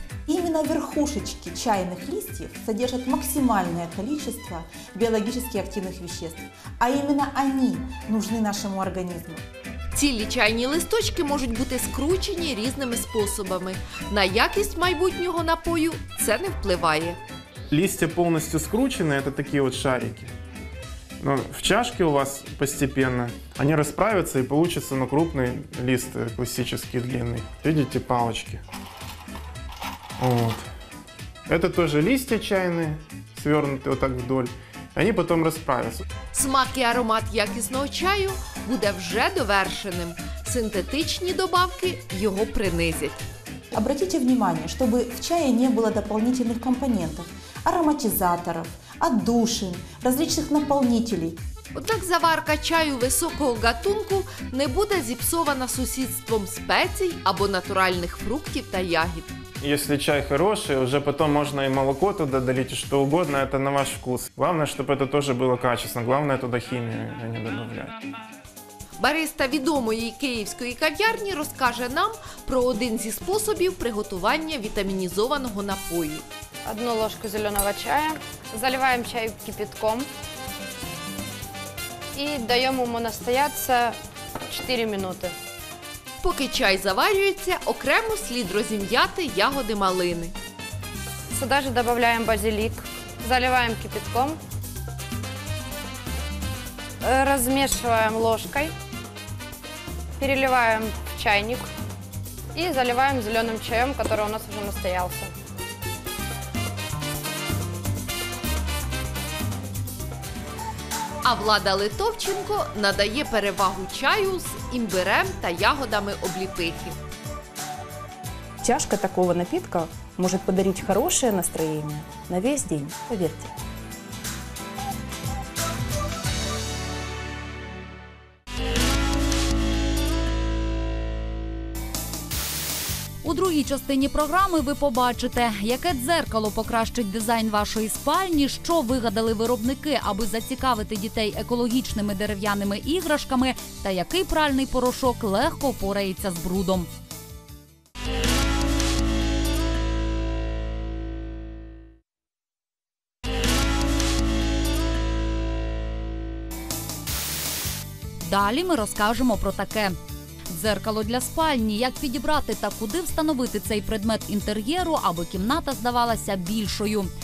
Именно верхушечки чайных листьев содержат максимальное количество биологически активных веществ, а именно они нужны нашему организму. Цілі чайні листочки можуть бути скручені різними способами. На якість майбутнього напою це не впливає. Листья полностью скручены, это такие вот шарики. Но в чашке у вас постепенно они расправятся и получится ну, крупный лист классический длинный. Видите, палочки. Вот. Это тоже листья чайные, свернуты вот так вдоль. Вони потім розправляться. Смак і аромат якісного чаю буде вже довершеним. Синтетичні добавки його принизять. Обратите внимание, чтобы в чае не было дополнительных компонентов, ароматизаторов, отдушин, различных наполнителей. Однак заварка чаю високого гатунку не буде зіпсована сусідством спецій або натуральних фруктів та ягід. Если чай хороший, уже потом можно и молоко туда долить, и что угодно, это на ваш вкус. Главное, чтобы это тоже было качественно, главное туда химию не добавлять. Бариста відомої київської кав'ярні розкаже нам про один зі способів приготування вітамінізованого напою. Одну ложку зеленого чая, заливаем чай кипятком и даем ему настояться 4 минуты. Поки чай заварюється, окремо слід розім'яти ягоди малини. Сюди ж додаємо базилік, заливаємо кипятком, е, розмішуємо ложкою, переливаємо в чайник і заливаємо зеленим чаєм, який у нас вже настоявся. А влада Литовченко надає перевагу чаю з імбирем та ягодами обліпихи. Чашка такого напитка может подарить хорошее настроение на весь день, поверьте. Другій частині програми ви побачите, яке дзеркало покращить дизайн вашої спальні, що вигадали виробники, аби зацікавити дітей екологічними дерев'яними іграшками, та який пральний порошок легко впорається з брудом. Далі ми розкажемо про таке. Дзеркало для спальні, як підібрати та куди встановити цей предмет інтер'єру, аби кімната здавалася більшою.